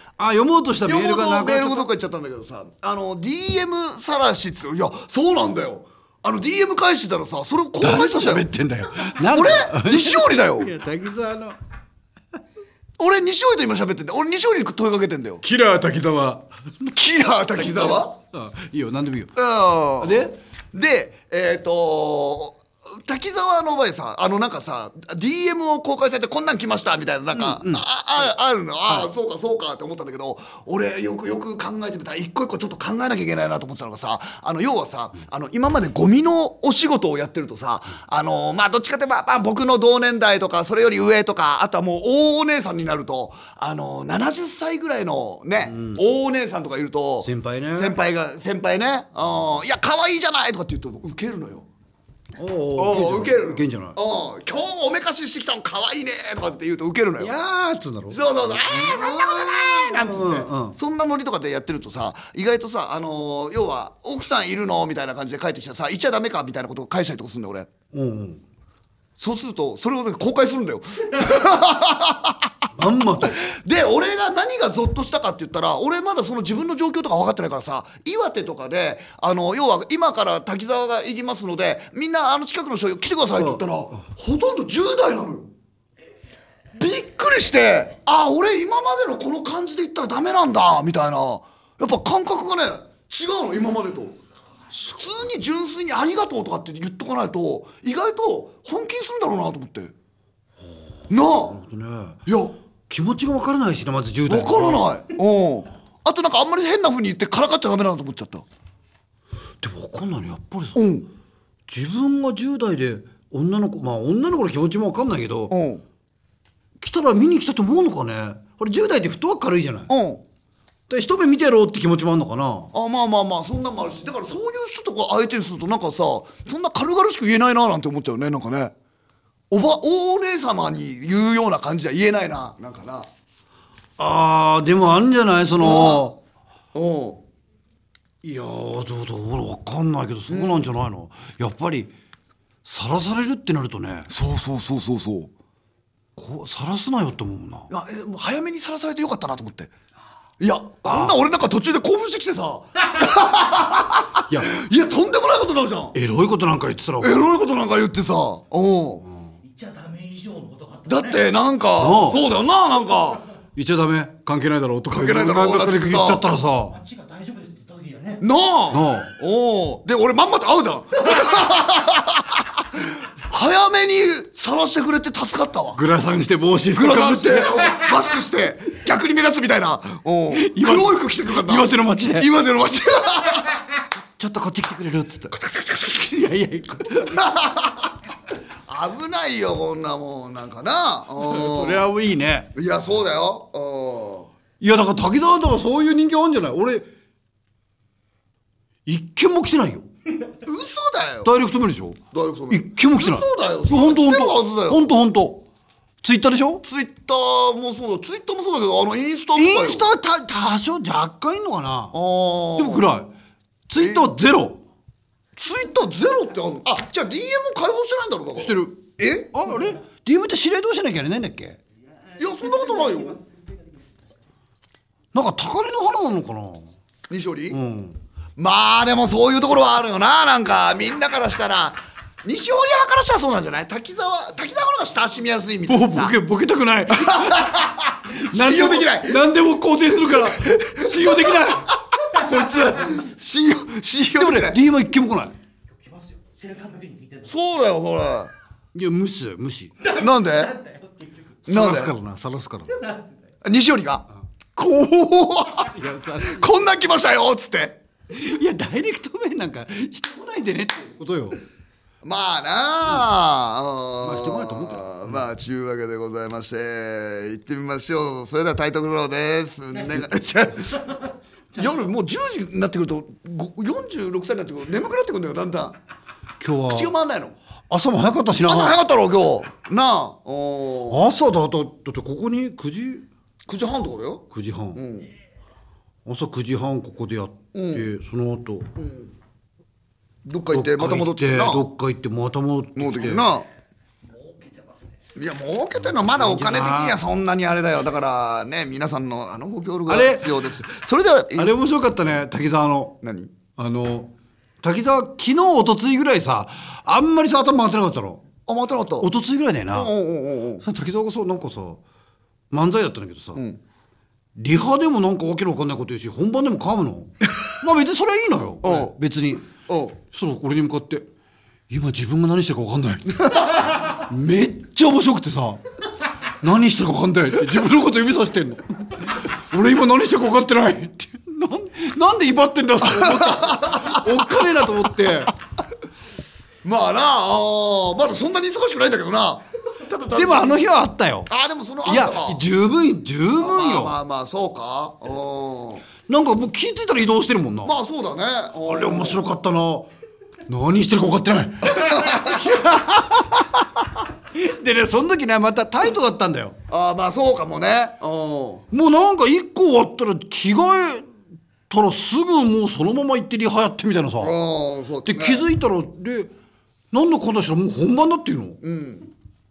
あ読もうとしたメールがなくメーなルごっちとゃっか言っちゃったんだけどさあの DM さらしっつういやそうなんだよあの DM 返してたらさそれを公た開誰したとじゃ喋っんてん だよ俺西織だよ いや滝沢の俺西織と今喋ってんだよ俺西織に問いかけてんだよキラー滝沢キラー滝沢あいいよ何でもいいようんででえっ、と滝沢の場合さあのなんかさ DM を公開されてこんなん来ましたみたいななんか、あああるのああ、そうかそうかって思ったんだけど俺よくよく考えてみたら一個一個ちょっと考えなきゃいけないなと思ってたのがさあの要はさあの今までゴミのお仕事をやってるとさあのまあどっちかといえば、まあ、僕の同年代とかそれより上とかあとはもう大お姉さんになるとあの70歳ぐらいのね、大お姉さんとかいると先輩ね先輩が先輩ね「うんいや可愛いじゃない」とかって言うとウケるのよ。おおおウケるいけんじゃないうん今日おめかししてきたの可愛いねとかって言うとウケるのよ。いやーっつうんだろそうそうそう、えー、そんなことないなんつって、うんうんそんなノリとかでやってるとさ意外とさ、あのー要は「奥さんいるの?」みたいな感じで帰ってきてさ「行っちゃダメか」みたいなことを返したりとかするんだよ俺うんうんそうするとそれをね公開するんだよまんまとで俺が何がゾッとしたかって言ったら俺まだその自分の状況とか分かってないからさ岩手とかであの要は今から滝沢が行きますのでみんなあの近くの人来てくださいって言ったらほとんど10代なのよ。びっくりしてあ俺今までのこの感じで言ったらダメなんだみたいなやっぱ感覚がね違うの今までと普通に純粋に「ありがとう」とかって言っとかないと意外と本気にするんだろうなと思ってなねあいや気持ちが分からないしなまず10代わからないうんあとなんかあんまり変なふうに言ってからかっちゃダメだなと思っちゃったでも分かんないのやっぱりさうん自分が10代で女の子まあ女の子の気持ちも分かんないけどうん来たら見に来たと思うのかねこれ10代ってフットワーク軽いじゃないうんで一目見てやろうって気持ちもあるのかなあまあまあまあそんなんもあるしだからそういう人とか相手にするとなんかさそんな軽々しく言えないななんて思っちゃうねなんかねおばお姉様に言うような感じじゃ言えないななんかなあーでもあるんじゃないそのうんいやーどうどう俺分かんないけどそうなんじゃないの、やっぱりさらされるってなるとねそうそうそうそうそうこうさらすなよって思うもんなあえもう早めにさらされてよかったなと思っていやあんな俺なんか途中で興奮してきてさいやいやとんでもないことになるじゃんエロいことなんか言ってたらエロいことなんか言ってさうん言っちゃダメ以上のことがあっただってなんかああそうだよななんか言っちゃダメ関係ないだろうとか関係ないだろんか言っちゃったらあさっちが大丈夫ですって言った時はねなあなあおうで俺まんまと会う じゃん早めに晒してくれて助かったわグラサンして帽子グラかサぶンしておマスクして逆に目立つみたいなおう今黒い服着てくるからな岩手の街で今での街ちょっとこっち来てくれるっつっていやいや危ないよこんなもんなんかなおそうれはいいねいやそうだよおいやだから滝沢とかそういう人気あるんじゃない俺一件も来てないよう嘘だよダイレクトメールでしょダイレクトメール一件も来てない嘘だよ来本当本てる当はずだよ本当本当ツイッターでしょツイッターもそうだツイッターもそうだけどあのインスタとかよインスタはた多少若干いんのかなあーでも暗いツイッターはゼロツイッターゼロってあんのあじゃあ DM を開放してないんだろうだからしてるえああれ DM って指令どうしなきゃいけないんだっけいやそんなことないよなんか高嶺の花なのかな西織、うんまあでもそういうところはあるよななんかみんなからしたら西織派からしたらそうなんじゃない滝沢滝沢の方が親しみやすいみたいもうなさボケボケた くない信用できない何でも肯定するから信用でき ないこいつ信用信で用もできねない DM は一件も来ない来ますよ1300人聞いてんだそうだよほらいや無視だよ無視なんでなん晒ですからな晒すからな西織がこういやさこんなん来ましたよっつっていやダイレクトメールなんかしてこないでねってことよまあなあ、うんまあしてこないと思うけどまあちゅうわけでございまして行ってみましょうそれではタイトルローです、ね、 ちゃ夜もう10時になってくるとご46歳になってくると眠くなってくるんだよだんだん今日口が回はんないの朝も早かったしな朝早かったろ今日なあおー朝だとだってここに9時9時半とかだよ9時う半、ん朝9時半ここでやって、その後どっか行ってまた戻ってきてなどっか行ってまた戻って戻きっててきてな儲けてますね。いや儲けてんのはまだお金的にはそんなにあれだよだからね皆さんのあのご協力があれ必要ですそれではあれ面白かったね滝沢の何あの滝沢昨日一昨日ぐらいさあんまりさ頭回ってなかったのあまたなかった一昨日ぐらいだよな、おうおうおうおうさ滝沢がさなんかさ漫才だったんだけどさ、んリハでもなんかわけのわかんないこと言うし本番でも噛 むのまあ別にそれはいいのよ、うん別におうそしたら俺に向かって「今自分が何してるか分かんない」めっちゃ面白くてさ「何してるか分かんない」って自分のこと指さしてんの「俺今何してるか分かってない」ってなんなんで威張ってんだって思ったおっかねえなと思ってまあなあーまだそんなに忙しくないんだけどなただただでもあの日はあったよあーでもそのいあやんたか十分十分よ、まあまあまあそうかうなんかもう気づいたら移動してるもんな、んまあそうだねああれ面白かったな何してるか分かってないでねその時ねまたタイトだったんだよあーまあそうかもねうんもうなんか一個終わったら着替えたらすぐもうそのまま行ってリハやってみたいなさ、うんそうで気づいたらで何のことしたらもう本番だっていうの、